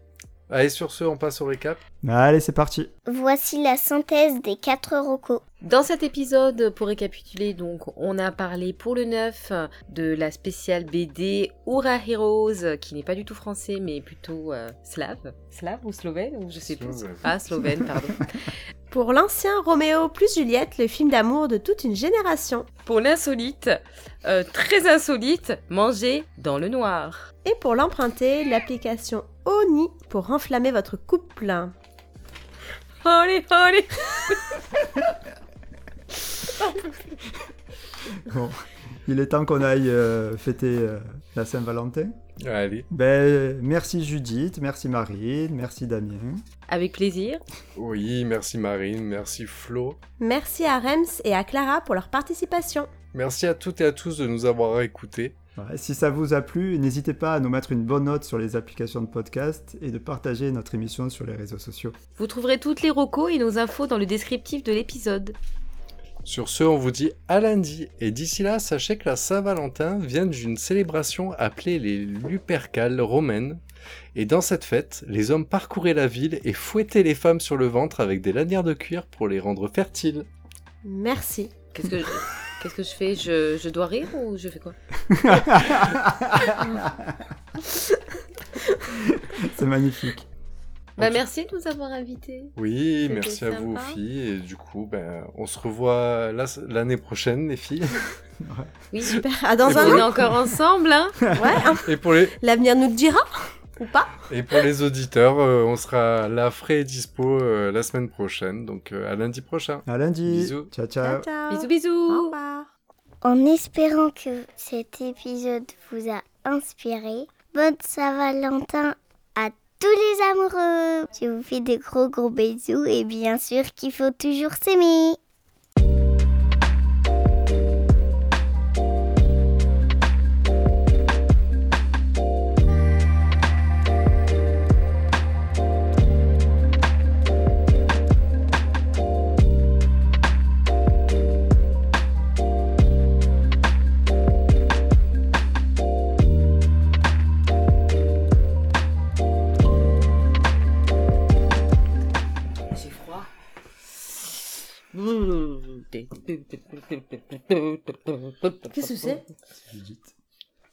Bah, Allez, sur ce, on passe au récap. Allez, c'est parti. Voici la synthèse des quatre rocos. Dans cet épisode, pour récapituler, donc, on a parlé pour le 9 de la spéciale BD Ura Heroes, qui n'est pas du tout français, mais plutôt euh, slave. Slave ou slovène ou Je sais plus. Slave. Ah, slovène, pardon. Pour l'ancien Roméo plus Juliette, le film d'amour de toute une génération. pour l'insolite, euh, très insolite, manger dans le noir. Et pour l'emprunter, l'application Oni pour enflammer votre couple. Allez, allez Bon, il est temps qu'on aille euh, fêter euh, la Saint-Valentin. Allez, Ben, merci Judith, merci Marine, merci Damien. Avec plaisir. oui, merci Marine, merci Flo. Merci à Rems et à Clara pour leur participation. Merci à toutes et à tous de nous avoir écoutés. Ouais, si ça vous a plu, n'hésitez pas à nous mettre une bonne note sur les applications de podcast et de partager notre émission sur les réseaux sociaux. Vous trouverez toutes les recos et nos infos dans le descriptif de l'épisode. Sur ce, on vous dit à lundi. Et d'ici là, sachez que la Saint-Valentin vient d'une célébration appelée les Lupercales romaines. Et dans cette fête, les hommes parcouraient la ville et fouettaient les femmes sur le ventre avec des lanières de cuir pour les rendre fertiles. Merci. Qu'est-ce que je... Qu'est-ce que je fais je, je dois rire ou je fais quoi C'est magnifique. Bah merci de nous avoir invités. Oui, C'était merci à vous, sympa. filles. Et du coup, ben, on se revoit la- l'année prochaine, les filles. Oui, Super. À dans on un est an. encore ensemble, hein Ouais, hein. Et pour les, l'avenir nous le dira. Ou pas et pour les auditeurs, euh, on sera là frais et dispo euh, la semaine prochaine. Donc, euh, à lundi prochain. À lundi. Bisous. Ciao, Ciao, ciao. ciao. Bisous, Au bisous revoir. En espérant que cet épisode vous a inspiré, bonne Saint-Valentin à tous les amoureux Je vous fais de gros gros bisous et bien sûr qu'il faut toujours s'aimer J'ai froid. Qu'est-ce Qu'est-ce que c'est